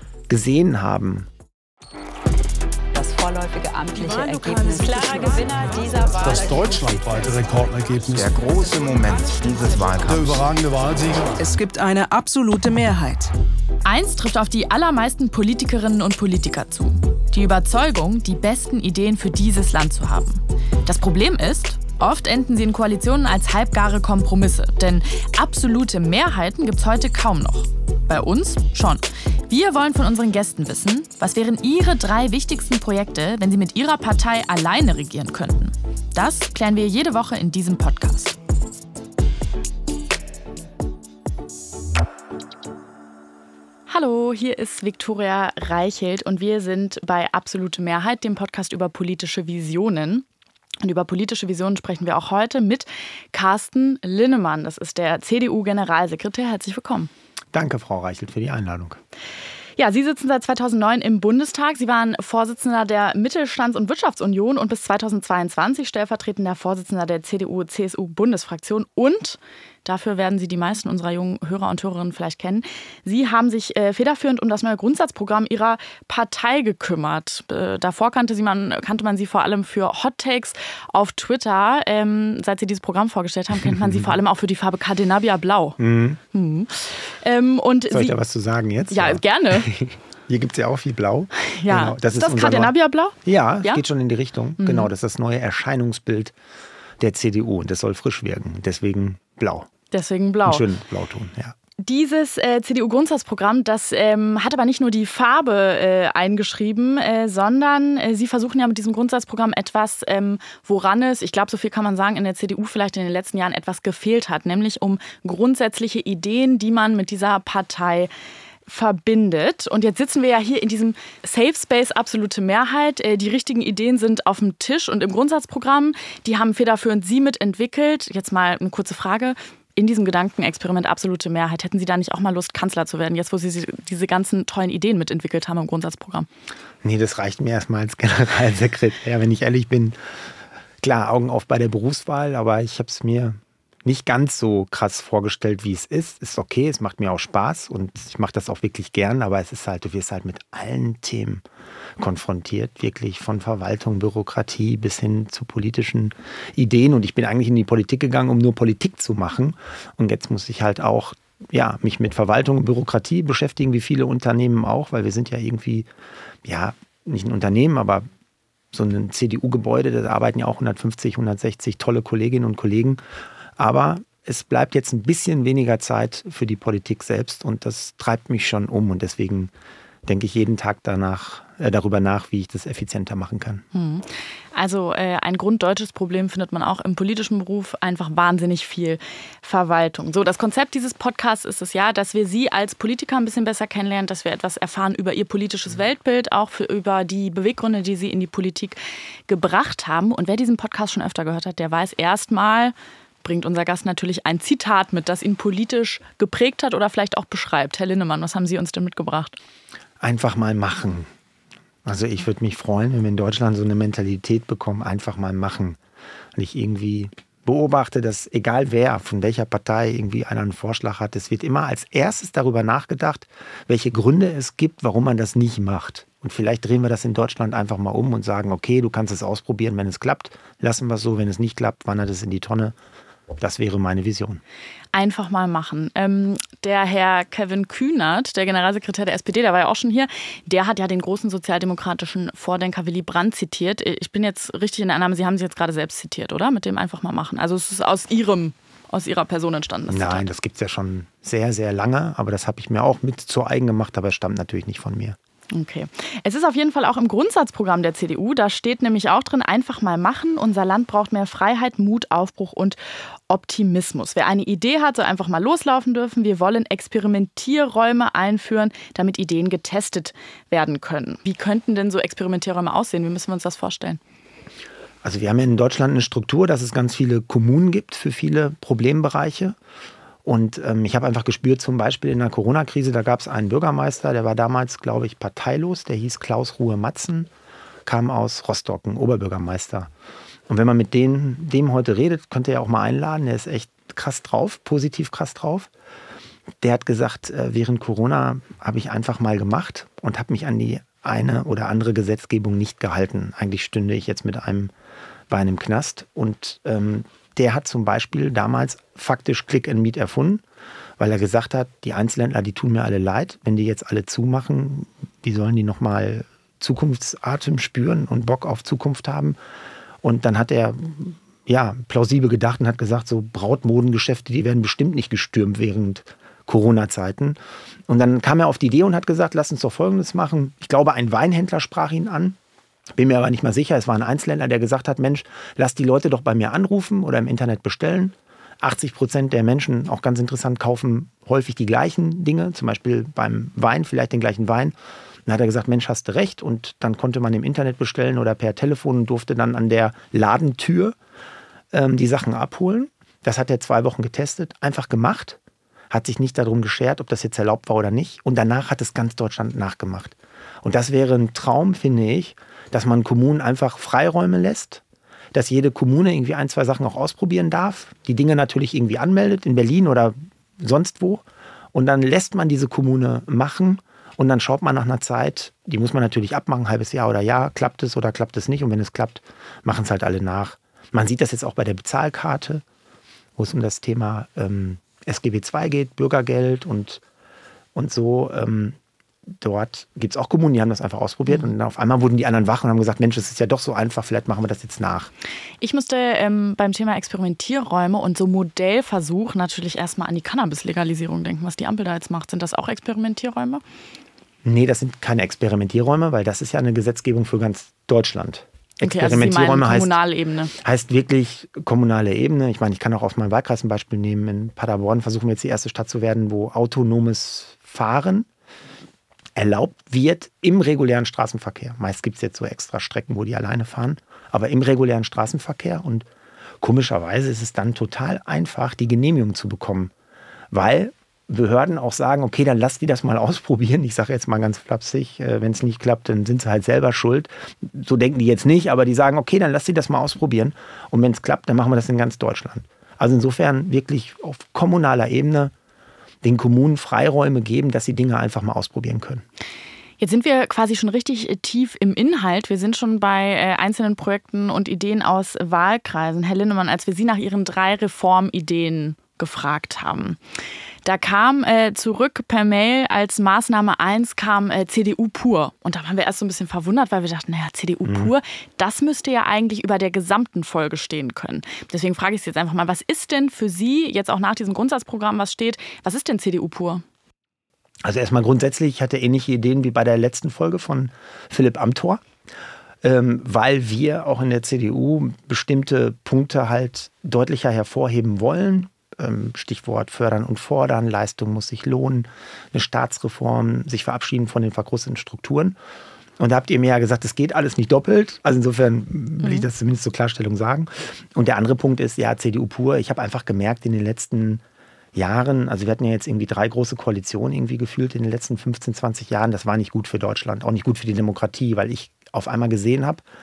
gesehen haben vorläufige amtliche Ergebnis. Klarer Gewinner dieser Wahl. Das deutschlandweite Rekordergebnis. Der große Moment dieses Wahlkampfs. Der überragende Wahlsieger. Es gibt eine absolute Mehrheit. Eins trifft auf die allermeisten Politikerinnen und Politiker zu. Die Überzeugung, die besten Ideen für dieses Land zu haben. Das Problem ist, Oft enden sie in Koalitionen als halbgare Kompromisse, denn absolute Mehrheiten gibt es heute kaum noch. Bei uns schon. Wir wollen von unseren Gästen wissen, was wären ihre drei wichtigsten Projekte, wenn sie mit ihrer Partei alleine regieren könnten. Das klären wir jede Woche in diesem Podcast. Hallo, hier ist Viktoria Reichelt und wir sind bei Absolute Mehrheit, dem Podcast über politische Visionen. Und über politische Visionen sprechen wir auch heute mit Carsten Linnemann. Das ist der CDU-Generalsekretär. Herzlich willkommen. Danke, Frau Reichelt, für die Einladung. Ja, Sie sitzen seit 2009 im Bundestag. Sie waren Vorsitzender der Mittelstands- und Wirtschaftsunion und bis 2022 stellvertretender Vorsitzender der CDU-CSU-Bundesfraktion und Dafür werden Sie die meisten unserer jungen Hörer und Hörerinnen vielleicht kennen. Sie haben sich äh, federführend um das neue Grundsatzprogramm Ihrer Partei gekümmert. Äh, davor kannte, sie man, kannte man Sie vor allem für Hot Takes auf Twitter. Ähm, seit Sie dieses Programm vorgestellt haben, kennt man Sie vor allem auch für die Farbe Cadenabia Blau. Mhm. Mhm. Ähm, und Soll ich da was zu sagen jetzt? Ja, ja. gerne. Hier gibt es ja auch viel Blau. Ja, genau. das ist das Cadenabia Blau? Ja, ja, geht schon in die Richtung. Mhm. Genau, das ist das neue Erscheinungsbild der CDU und das soll frisch wirken. Deswegen blau. Deswegen blau. Ein schönen Blauton, ja. Dieses äh, CDU-Grundsatzprogramm, das ähm, hat aber nicht nur die Farbe äh, eingeschrieben, äh, sondern äh, Sie versuchen ja mit diesem Grundsatzprogramm etwas, ähm, woran es, ich glaube, so viel kann man sagen, in der CDU vielleicht in den letzten Jahren etwas gefehlt hat, nämlich um grundsätzliche Ideen, die man mit dieser Partei verbindet. Und jetzt sitzen wir ja hier in diesem Safe Space absolute Mehrheit. Äh, die richtigen Ideen sind auf dem Tisch und im Grundsatzprogramm. Die haben federführend Sie mitentwickelt. Jetzt mal eine kurze Frage. In diesem Gedankenexperiment absolute Mehrheit, hätten Sie da nicht auch mal Lust, Kanzler zu werden, jetzt wo Sie diese ganzen tollen Ideen mitentwickelt haben im Grundsatzprogramm? Nee, das reicht mir erstmal als Generalsekretär, wenn ich ehrlich bin. Klar, Augen auf bei der Berufswahl, aber ich habe es mir nicht ganz so krass vorgestellt, wie es ist. Ist okay, es macht mir auch Spaß und ich mache das auch wirklich gern, aber es ist halt, du wirst halt mit allen Themen konfrontiert, wirklich von Verwaltung, Bürokratie bis hin zu politischen Ideen. Und ich bin eigentlich in die Politik gegangen, um nur Politik zu machen. Und jetzt muss ich halt auch ja, mich mit Verwaltung und Bürokratie beschäftigen, wie viele Unternehmen auch, weil wir sind ja irgendwie, ja, nicht ein Unternehmen, aber so ein CDU-Gebäude, da arbeiten ja auch 150, 160 tolle Kolleginnen und Kollegen. Aber es bleibt jetzt ein bisschen weniger Zeit für die Politik selbst und das treibt mich schon um und deswegen denke ich jeden Tag danach, äh, darüber nach, wie ich das effizienter machen kann. Hm. Also äh, ein grunddeutsches Problem findet man auch im politischen Beruf, einfach wahnsinnig viel Verwaltung. So, das Konzept dieses Podcasts ist es ja, dass wir Sie als Politiker ein bisschen besser kennenlernen, dass wir etwas erfahren über Ihr politisches Weltbild, auch für, über die Beweggründe, die Sie in die Politik gebracht haben. Und wer diesen Podcast schon öfter gehört hat, der weiß erstmal, bringt unser Gast natürlich ein Zitat mit, das ihn politisch geprägt hat oder vielleicht auch beschreibt. Herr Linnemann, was haben Sie uns denn mitgebracht? Einfach mal machen. Also ich würde mich freuen, wenn wir in Deutschland so eine Mentalität bekommen, einfach mal machen. Und ich irgendwie beobachte, dass egal wer, von welcher Partei irgendwie einen Vorschlag hat, es wird immer als erstes darüber nachgedacht, welche Gründe es gibt, warum man das nicht macht. Und vielleicht drehen wir das in Deutschland einfach mal um und sagen, okay, du kannst es ausprobieren, wenn es klappt, lassen wir es so, wenn es nicht klappt, wandert es in die Tonne das wäre meine Vision. Einfach mal machen. Ähm, der Herr Kevin Kühnert, der Generalsekretär der SPD, der war ja auch schon hier, der hat ja den großen sozialdemokratischen Vordenker Willy Brandt zitiert. Ich bin jetzt richtig in der Annahme, Sie haben sich jetzt gerade selbst zitiert, oder? Mit dem einfach mal machen. Also es ist aus Ihrem aus Ihrer Person entstanden? Das Nein, das gibt es ja schon sehr, sehr lange, aber das habe ich mir auch mit zu eigen gemacht, aber es stammt natürlich nicht von mir. Okay. Es ist auf jeden Fall auch im Grundsatzprogramm der CDU. Da steht nämlich auch drin, einfach mal machen. Unser Land braucht mehr Freiheit, Mut, Aufbruch und Optimismus. Wer eine Idee hat, soll einfach mal loslaufen dürfen. Wir wollen Experimentierräume einführen, damit Ideen getestet werden können. Wie könnten denn so Experimentierräume aussehen? Wie müssen wir uns das vorstellen? Also wir haben in Deutschland eine Struktur, dass es ganz viele Kommunen gibt für viele Problembereiche. Und ähm, ich habe einfach gespürt, zum Beispiel in der Corona-Krise, da gab es einen Bürgermeister, der war damals, glaube ich, parteilos, der hieß Klaus Ruhe Matzen, kam aus Rostock, ein Oberbürgermeister. Und wenn man mit dem, dem heute redet, könnt ihr ja auch mal einladen, der ist echt krass drauf, positiv krass drauf. Der hat gesagt, äh, während Corona habe ich einfach mal gemacht und habe mich an die eine oder andere Gesetzgebung nicht gehalten. Eigentlich stünde ich jetzt mit einem Bein im Knast. Und ähm, der hat zum Beispiel damals faktisch Click and Meet erfunden, weil er gesagt hat, die Einzelhändler, die tun mir alle leid, wenn die jetzt alle zumachen, wie sollen die nochmal Zukunftsatem spüren und Bock auf Zukunft haben? Und dann hat er ja plausibel gedacht und hat gesagt, so Brautmodengeschäfte, die werden bestimmt nicht gestürmt während Corona-Zeiten. Und dann kam er auf die Idee und hat gesagt, lass uns doch Folgendes machen. Ich glaube, ein Weinhändler sprach ihn an. Bin mir aber nicht mal sicher. Es war ein Einzelhändler, der gesagt hat, Mensch, lass die Leute doch bei mir anrufen oder im Internet bestellen. 80 Prozent der Menschen, auch ganz interessant, kaufen häufig die gleichen Dinge, zum Beispiel beim Wein, vielleicht den gleichen Wein. Dann hat er gesagt, Mensch, hast du recht. Und dann konnte man im Internet bestellen oder per Telefon und durfte dann an der Ladentür ähm, die Sachen abholen. Das hat er zwei Wochen getestet, einfach gemacht, hat sich nicht darum geschert, ob das jetzt erlaubt war oder nicht. Und danach hat es ganz Deutschland nachgemacht. Und das wäre ein Traum, finde ich, dass man Kommunen einfach Freiräume lässt, dass jede Kommune irgendwie ein, zwei Sachen auch ausprobieren darf, die Dinge natürlich irgendwie anmeldet, in Berlin oder sonst wo. Und dann lässt man diese Kommune machen und dann schaut man nach einer Zeit, die muss man natürlich abmachen, halbes Jahr oder Jahr, klappt es oder klappt es nicht. Und wenn es klappt, machen es halt alle nach. Man sieht das jetzt auch bei der Bezahlkarte, wo es um das Thema ähm, SGB II geht, Bürgergeld und, und so. Ähm, dort gibt es auch Kommunen, die haben das einfach ausprobiert mhm. und auf einmal wurden die anderen wach und haben gesagt, Mensch, das ist ja doch so einfach, vielleicht machen wir das jetzt nach. Ich musste ähm, beim Thema Experimentierräume und so Modellversuch natürlich erstmal an die Cannabis-Legalisierung denken, was die Ampel da jetzt macht. Sind das auch Experimentierräume? Nee, das sind keine Experimentierräume, weil das ist ja eine Gesetzgebung für ganz Deutschland. Okay, also Experimentierräume also kommunale heißt, Ebene. heißt wirklich kommunale Ebene. Ich meine, ich kann auch auf meinem Wahlkreis ein Beispiel nehmen. In Paderborn versuchen wir jetzt die erste Stadt zu werden, wo autonomes Fahren erlaubt wird im regulären Straßenverkehr. Meist gibt es jetzt so extra Strecken, wo die alleine fahren, aber im regulären Straßenverkehr. Und komischerweise ist es dann total einfach, die Genehmigung zu bekommen, weil Behörden auch sagen, okay, dann lass die das mal ausprobieren. Ich sage jetzt mal ganz flapsig, äh, wenn es nicht klappt, dann sind sie halt selber schuld. So denken die jetzt nicht, aber die sagen, okay, dann lass die das mal ausprobieren. Und wenn es klappt, dann machen wir das in ganz Deutschland. Also insofern wirklich auf kommunaler Ebene den Kommunen Freiräume geben, dass sie Dinge einfach mal ausprobieren können. Jetzt sind wir quasi schon richtig tief im Inhalt. Wir sind schon bei äh, einzelnen Projekten und Ideen aus Wahlkreisen. Herr Lindemann, als wir Sie nach Ihren drei Reformideen gefragt haben. Da kam äh, zurück per Mail als Maßnahme 1 kam äh, CDU pur. Und da waren wir erst so ein bisschen verwundert, weil wir dachten, naja, CDU mhm. pur, das müsste ja eigentlich über der gesamten Folge stehen können. Deswegen frage ich Sie jetzt einfach mal, was ist denn für Sie jetzt auch nach diesem Grundsatzprogramm, was steht, was ist denn CDU pur? Also erstmal grundsätzlich, ich hatte ähnliche Ideen wie bei der letzten Folge von Philipp Amthor. Ähm, weil wir auch in der CDU bestimmte Punkte halt deutlicher hervorheben wollen. Ähm, Stichwort fördern und fordern, Leistung muss sich lohnen, eine Staatsreform, sich verabschieden von den verkrusteten Strukturen. Und da habt ihr mir ja gesagt, es geht alles nicht doppelt. Also insofern will ich mhm. das zumindest zur Klarstellung sagen. Und der andere Punkt ist, ja, CDU pur. Ich habe einfach gemerkt in den letzten Jahren, also wir hatten ja jetzt irgendwie drei große Koalitionen irgendwie gefühlt in den letzten 15, 20 Jahren. Das war nicht gut für Deutschland, auch nicht gut für die Demokratie, weil ich auf einmal gesehen habe,